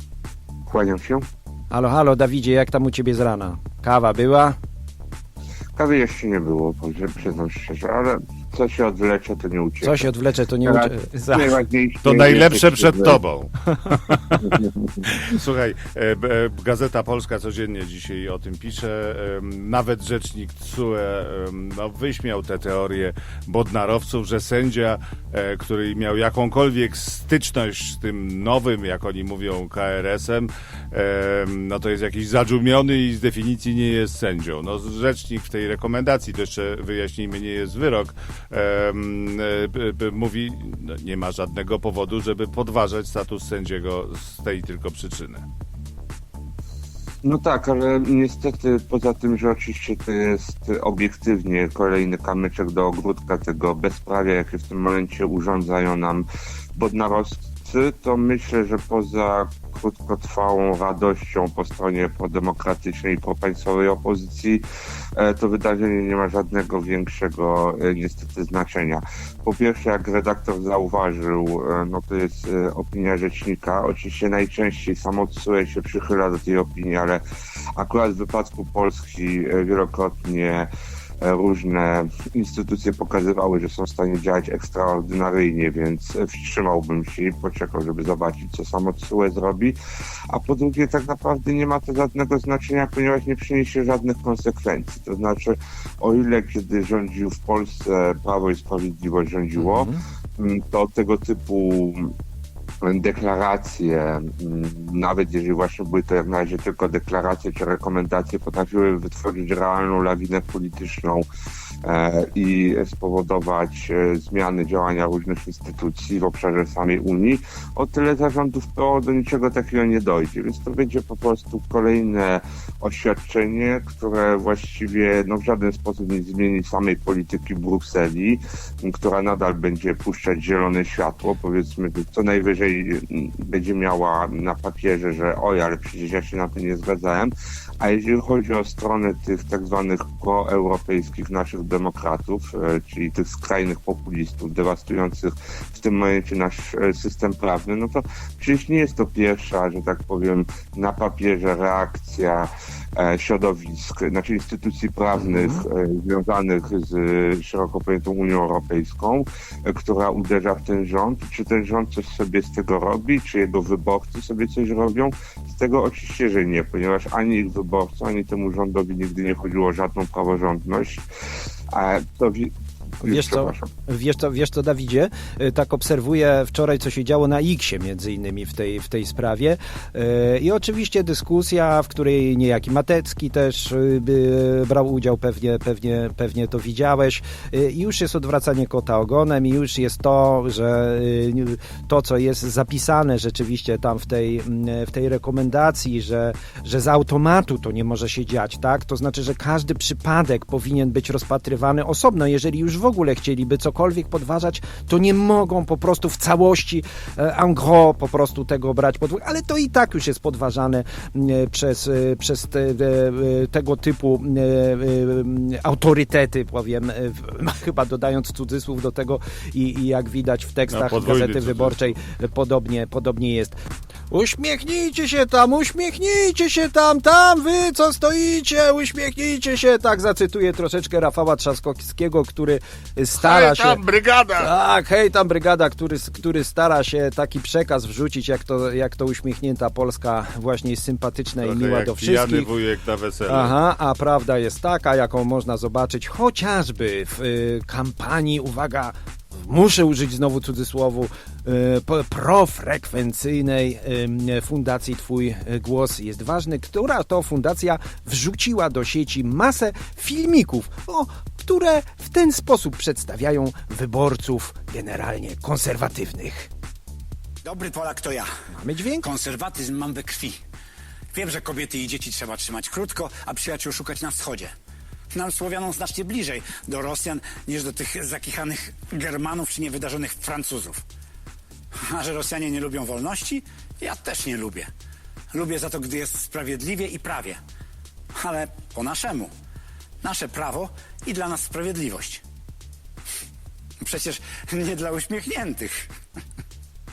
Kłaniam się. Halo, halo, Dawidzie, jak tam u ciebie z rana? Kawa była? Kawy jeszcze nie było, powiem- przyznam szczerze, ale co się odwlecze, to nie ucieka. Co się odwlecze, to nie Teraz. Za... najważniejsze To najlepsze przed tobą. Słuchaj, e, e, Gazeta Polska codziennie dzisiaj o tym pisze. Em, Nawet rzecznik em, no, wyśmiał tę teorię bodnarowców, że sędzia, e, który miał jakąkolwiek styczność z tym nowym, jak oni mówią, KRS-em, em, no to jest jakiś zadżumiony i z definicji nie jest sędzią. No, rzecznik w tej rekomendacji, to jeszcze wyjaśnijmy, nie jest wyrok, e, mówi, no, nie ma żadnego powodu, żeby podważać status sędziego z tej tylko przyczyny. No tak, ale niestety poza tym, że oczywiście to jest obiektywnie kolejny kamyczek do ogródka tego bezprawia, jakie w tym momencie urządzają nam bodnarowscy, to myślę, że poza krótkotrwałą radością po stronie prodemokratycznej i propaństwowej opozycji, e, to wydarzenie nie ma żadnego większego e, niestety znaczenia. Po pierwsze, jak redaktor zauważył, e, no to jest opinia rzecznika. Oczywiście najczęściej samo się przychyla do tej opinii, ale akurat w wypadku Polski wielokrotnie różne instytucje pokazywały, że są w stanie działać ekstraordynaryjnie, więc e, wstrzymałbym się i poczekał, żeby zobaczyć, co samo TSUE zrobi. A po drugie, tak naprawdę nie ma to żadnego znaczenia, ponieważ nie przyniesie żadnych konsekwencji. To znaczy, o ile kiedy rządził w Polsce Prawo i Sprawiedliwość rządziło, mm, to tego typu deklaracje, mm, nawet jeżeli właśnie były to jak na razie tylko deklaracje czy rekomendacje, potrafiły wytworzyć realną lawinę polityczną i spowodować e, zmiany działania różnych instytucji w obszarze samej Unii. O tyle zarządów PO do niczego takiego nie dojdzie, więc to będzie po prostu kolejne oświadczenie, które właściwie no, w żaden sposób nie zmieni samej polityki Brukseli, która nadal będzie puszczać zielone światło. Powiedzmy, co najwyżej m, będzie miała na papierze, że oj, ale przecież ja się na to nie zgadzałem. A jeżeli chodzi o stronę tych tak zwanych proeuropejskich naszych demokratów, e, czyli tych skrajnych populistów dewastujących w tym momencie nasz e, system prawny, no to przecież nie jest to pierwsza, że tak powiem, na papierze reakcja e, środowisk, znaczy instytucji prawnych e, związanych z szeroko pojętą Unią Europejską, która uderza w ten rząd. Czy ten rząd coś sobie z tego robi, czy jego wyborcy sobie coś robią? Z tego oczywiście, że nie, ponieważ ani ich wyborcy, ani temu rządowi nigdy nie chodziło o żadną praworządność. A to wi- Wiesz co, wiesz, co, wiesz co, Dawidzie? Y, Tak obserwuję wczoraj, co się działo na X-ie między innymi w tej, w tej sprawie. Y, I oczywiście dyskusja, w której niejaki Matecki też y, brał udział, pewnie, pewnie, pewnie to widziałeś. I już jest odwracanie kota ogonem i już jest to, że to, co jest zapisane rzeczywiście tam w tej, w tej rekomendacji, że, że z automatu to nie może się dziać, tak? To znaczy, że każdy przypadek powinien być rozpatrywany osobno. Jeżeli już w ogóle chcieliby cokolwiek podważać, to nie mogą po prostu w całości e, en gros po prostu tego brać pod uwagę, ale to i tak już jest podważane m, przez, e, przez te, e, tego typu e, e, autorytety, powiem, e, chyba dodając cudzysłów do tego i, i jak widać w tekstach No, Gazety. Wyborczej e, podobnie, podobnie jest. Uśmiechnijcie się tam, uśmiechnijcie się tam, tam wy co stoicie, uśmiechnijcie się. Tak zacytuję troszeczkę Rafała Trzaskowskiego, który stara się... brygada! Tak, hej tam brygada, który, który stara się taki przekaz wrzucić, jak to, jak to uśmiechnięta Polska właśnie jest sympatyczna i Trochę miła jak do pijany wszystkich. wujek na weselu. Aha, a prawda jest taka, jaką można zobaczyć chociażby w y, kampanii, uwaga, muszę użyć znowu cudzysłowu, po- profrekwencyjnej y, fundacji Twój Głos jest ważny, która to fundacja wrzuciła do sieci masę filmików, o, które w ten sposób przedstawiają wyborców generalnie konserwatywnych. Dobry Polak to ja. Mamy dźwięk? Konserwatyzm mam we krwi. Wiem, że kobiety i dzieci trzeba trzymać krótko, a przyjaciół szukać na wschodzie. Nam Słowianom znacznie bliżej do Rosjan niż do tych zakichanych Germanów czy niewydarzonych Francuzów. A że Rosjanie nie lubią wolności, ja też nie lubię. Lubię za to, gdy jest sprawiedliwie i prawie. Ale po naszemu. Nasze prawo i dla nas sprawiedliwość. Przecież nie dla uśmiechniętych.